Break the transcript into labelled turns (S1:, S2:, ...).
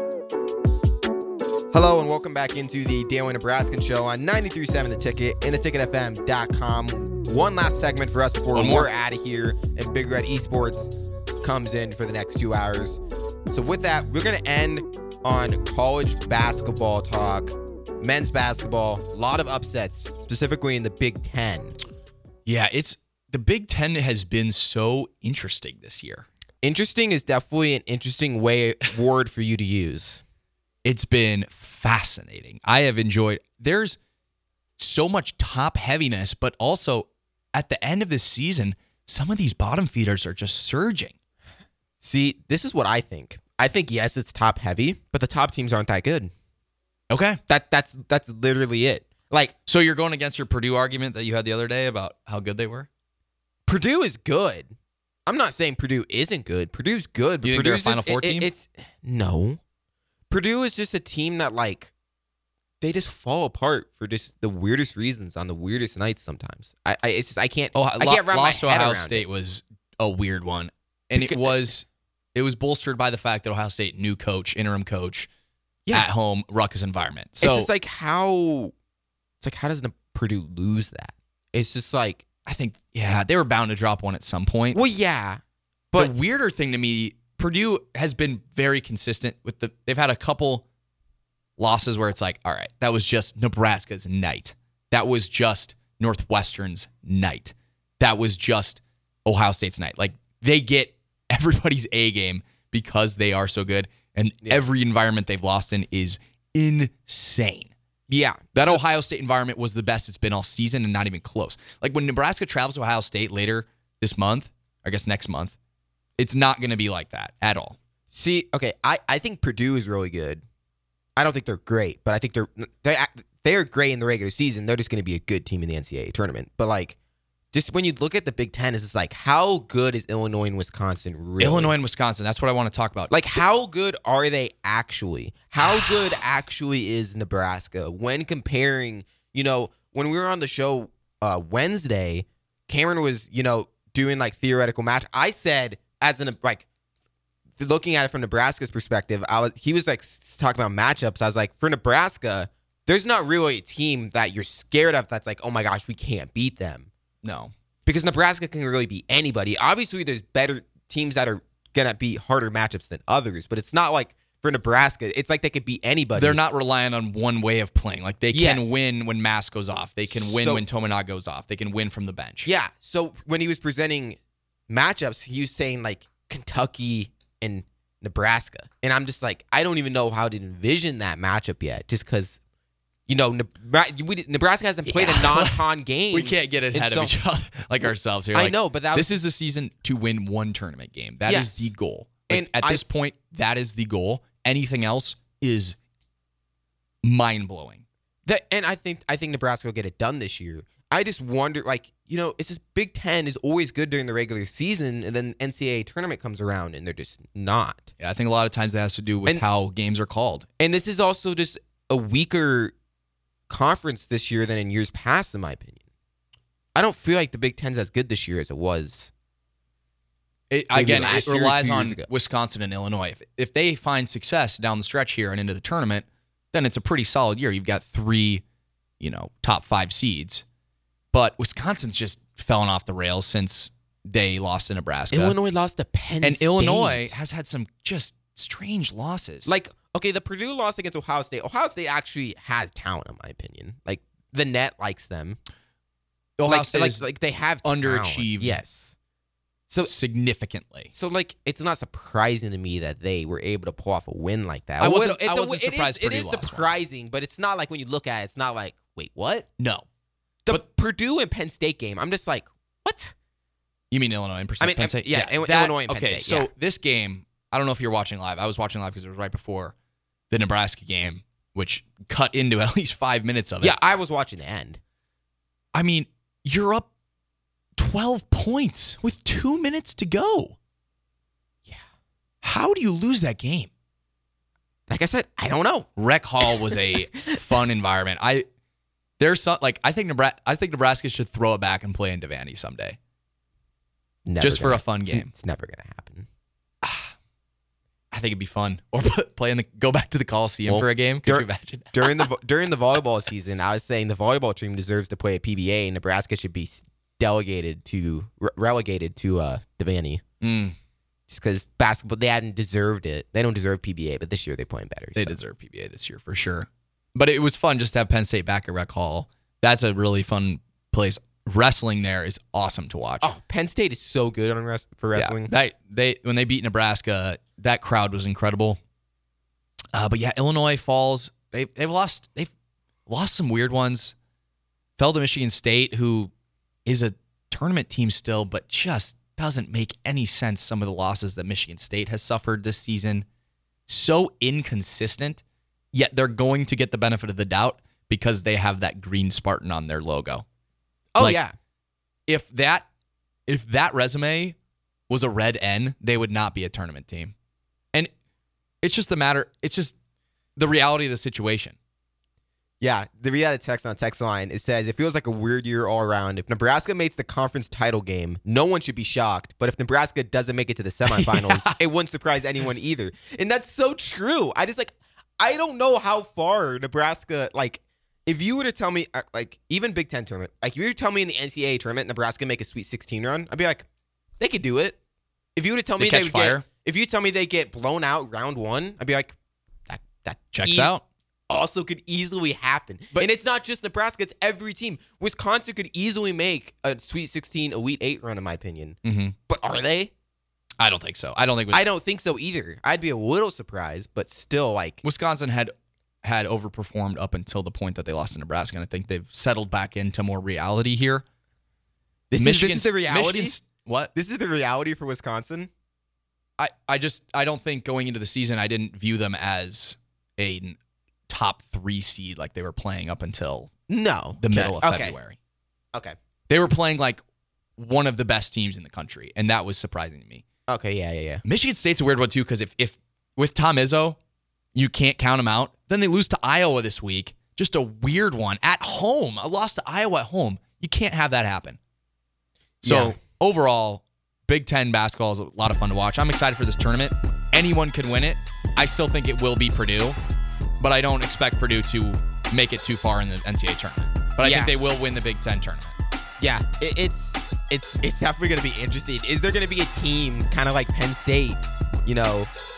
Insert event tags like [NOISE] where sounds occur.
S1: Hello and welcome back into the Daily Nebraskan show on 93.7 The Ticket and theticketfm.com. One last segment for us before
S2: One more.
S1: we're out of here and Big Red Esports comes in for the next two hours. So with that, we're going to end on college basketball talk, men's basketball, a lot of upsets, specifically in the Big Ten.
S2: Yeah, it's the Big Ten has been so interesting this year.
S1: Interesting is definitely an interesting way word for you to use.
S2: It's been fascinating. I have enjoyed. There's so much top heaviness, but also at the end of this season, some of these bottom feeders are just surging.
S1: See, this is what I think. I think yes, it's top heavy, but the top teams aren't that good.
S2: Okay.
S1: That that's that's literally it. Like
S2: So you're going against your Purdue argument that you had the other day about how good they were?
S1: Purdue is good. I'm not saying Purdue isn't good. Purdue's good. But
S2: You think they're a
S1: Purdue's
S2: Final
S1: just-
S2: Four
S1: it- it-
S2: team?
S1: it's no. Purdue is just a team that like they just fall apart for just the weirdest reasons on the weirdest nights. Sometimes I, I it's just I can't.
S2: Oh,
S1: I
S2: lo-
S1: can't wrap my
S2: lost to
S1: head
S2: Ohio
S1: around
S2: State
S1: it.
S2: was a weird one, and it
S1: Because-
S2: was it was bolstered by the fact that Ohio State new coach, interim coach,
S1: Yeah.
S2: at home ruckus environment.
S1: It's
S2: So
S1: just like how it's like how does Purdue lose that? It's just like
S2: I think yeah, they were bound to drop one at some point.
S1: well, yeah, but
S2: the weirder thing to me, Purdue has been very consistent with the. They've had a couple losses where it's like, all right, that was just Nebraska's night. That was just Northwestern's night. That was just Ohio State's night. Like they get [LAUGHS] everybody's A game because they are so good, and
S1: Yeah.
S2: every environment they've lost in is insane.
S1: yeah,
S2: That Ohio State environment was the best it's been all season and not even close. Like when Nebraska travels to Ohio State later this month, I guess next month, it's not going to be like that at all.
S1: See, okay, I, I think Purdue is really good. I don't think they're great, but I think they're they they're great in the regular season. They're just going to be a good team in the NCAA tournament. But like, just when you look at the Big Ten, it's just like how good is Illinois and Wisconsin really?
S2: Illinois and Wisconsin, that's what I want to talk about.
S1: like how good are they actually? How good actually is Nebraska when comparing? You know, when we were on the show uh, Wednesday, Cameron was you know doing like theoretical match. I said as an like looking at it from Nebraska's perspective, I was he was like s- talking about matchups. I was like, for Nebraska, there's not really a team that you're scared of that's like, oh my gosh, we can't beat them
S2: no.
S1: because Nebraska can really beat anybody. Obviously, there's better teams that are gonna beat harder matchups than others, but it's not like for Nebraska, it's like they could beat anybody.
S2: They're not relying on one way of playing. Like they
S1: Yes.
S2: can win when Mass goes off. They can win
S1: So-
S2: when Tominaga goes off. They can win from the bench.
S1: Yeah. So when he was presenting matchups, he was saying like Kentucky and Nebraska, and I'm just like, I don't even know how to envision that matchup yet, just because. You know, Nebra- we, Nebraska hasn't played
S2: Yeah. [LAUGHS]
S1: a non-con game.
S2: We can't get
S1: It's
S2: ahead
S1: so-
S2: of each [LAUGHS] other like ourselves here.
S1: I
S2: Like,
S1: know, but that was
S2: this is the season to win one tournament game. That
S1: Yes.
S2: is the goal. Like,
S1: And
S2: at
S1: I-
S2: this point, that is the goal. Anything else is mind blowing.
S1: That and I think I think Nebraska will get it done this year. I just wonder, like you know, it's just Big Ten is always good during the regular season, and then NCAA tournament comes around, and they're just not.
S2: Yeah, I think a lot of times that has to do with
S1: And-
S2: how games are called.
S1: And this is also just a weaker conference this year than in years past, in my opinion. I don't feel like the Big Ten's as good this year as it was.
S2: It,
S1: Maybe
S2: again,
S1: last
S2: it
S1: year or
S2: relies
S1: two years
S2: on
S1: ago.
S2: Wisconsin and Illinois. If, if they find success down the stretch here and into the tournament, then it's a pretty solid year. You've got three, you know, top five seeds. But Wisconsin's just fallen off the rails since they lost to Nebraska.
S1: Illinois lost to Penn
S2: and
S1: State.
S2: Illinois has had some just strange losses.
S1: Like, okay, the Purdue loss against Ohio State. Ohio State actually has talent, in my opinion. Like, the net likes them.
S2: Ohio
S1: like,
S2: State
S1: like,
S2: is
S1: like they have
S2: underachieved.
S1: talent. Yes. so-
S2: significantly.
S1: So like, it's not surprising to me that they were able to pull off a win like that.
S2: I
S1: It was-
S2: wasn't-
S1: it's
S2: I
S1: a-
S2: wasn't
S1: it is-
S2: surprised
S1: It
S2: Purdue
S1: is
S2: lost one.
S1: surprising, but it's not like when you look at it, it's not like, wait, what?
S2: No,
S1: The
S2: But-
S1: Purdue and Penn State game. I'm just like, what?
S2: you mean Illinois and
S1: I mean, um,
S2: Penn State?
S1: yeah, Ill- Illinois and Penn
S2: okay,
S1: State,
S2: so
S1: yeah.
S2: this game, I don't know if you're watching live. I was watching live because it was right before the Nebraska game, which cut into [LAUGHS] at least five minutes of it.
S1: Yeah, I was watching the end.
S2: I mean, you're up twelve points with two minutes to go.
S1: Yeah.
S2: How do you lose that game?
S1: Like I said, I don't know.
S2: Rec Hall was a fun environment. I there's some like I think Nebraska I think Nebraska should throw it back and play in Devaney someday.
S1: Never
S2: Just for
S1: gonna-
S2: a fun
S1: it's-
S2: game.
S1: It's, never gonna happen. [LAUGHS]
S2: I think it'd be fun. Or [LAUGHS] play in the go back to the Coliseum
S1: Well,
S2: for a game. Could
S1: dur-
S2: you imagine?
S1: During the vo- during the volleyball season, I was saying the volleyball team deserves to play at PBA, and Nebraska should be s- delegated to re- relegated to uh Devaney
S2: Mm,
S1: just because basketball they hadn't deserved it. They don't deserve PBA, but this year they're playing better.
S2: they
S1: so.
S2: deserve PBA this year for sure. But it was fun just to have Penn State back at Rec Hall. That's a really fun place. Wrestling there is awesome to watch.
S1: Oh, Penn State is so good on rest- for
S2: Yeah,
S1: wrestling.
S2: that they when they beat Nebraska, that crowd was incredible. Uh, but yeah, Illinois falls. They they've lost they've lost some weird ones. Fell to Michigan State, who is a tournament team still, but just doesn't make any sense. Some of the losses that Michigan State has suffered this season, so inconsistent. Yet they're going to get the benefit of the doubt because they have that green Spartan on their logo
S1: oh
S2: like-
S1: yeah,
S2: if that if that resume was a red N, they would not be a tournament team. And it's just the matter. It's just the reality of the situation.
S1: yeah. The read out a text on the text line. It says it feels like a weird year all around. If Nebraska makes the conference title game, no one should be shocked. But if Nebraska doesn't make it to the
S2: [LAUGHS]
S1: semifinals, it wouldn't surprise anyone either. And that's so true. I just like I don't know how far Nebraska like. If you were to tell me, uh, like, even Big Ten tournament, like, if you were to tell me in the NCAA tournament, Nebraska make a Sweet 16 run, I'd be like, they could do it. If you were to tell
S2: They
S1: me
S2: catch
S1: would
S2: fire.
S1: get, if you tell me they get blown out round one, I'd be like, that that
S2: Checks
S1: e-
S2: out.
S1: also could easily happen.
S2: But-
S1: and it's not just Nebraska, it's every team. Wisconsin could easily make a Sweet 16, Elite 8 run, in my opinion.
S2: Mm-hmm.
S1: But are they?
S2: I don't think so. I don't think Wis-
S1: I don't think so either. I'd be a little surprised, but still, like,
S2: Wisconsin had had overperformed up until the point that they lost to Nebraska, and I think they've settled back into more reality here.
S1: this, is- this
S2: Michigan-
S1: is, the reality.
S2: Michigan's- what?
S1: this is the reality for Wisconsin.
S2: I, I just I don't think going into the season I didn't view them as a n- top three seed like they were playing up until
S1: No.
S2: the
S1: Okay.
S2: middle of
S1: okay.
S2: February.
S1: Okay.
S2: They were playing like one of the best teams in the country, and that was surprising to me.
S1: Okay. Yeah. Yeah. Yeah.
S2: Michigan State's a weird one too, because if if with Tom Izzo, you can't count him out. Then they lose to Iowa this week. Just a weird one at home. A loss to Iowa at home. You can't have that happen. So
S1: Yeah.
S2: overall, Big Ten basketball is a lot of fun to watch. I'm excited for this tournament. Anyone can win it. I still think it will be Purdue, but I don't expect Purdue to make it too far in the NCAA tournament. But I
S1: Yeah.
S2: think they will win the Big Ten tournament.
S1: Yeah. It, it's it's it's definitely going to be interesting. Is there going to be a team kind of like Penn State, you know,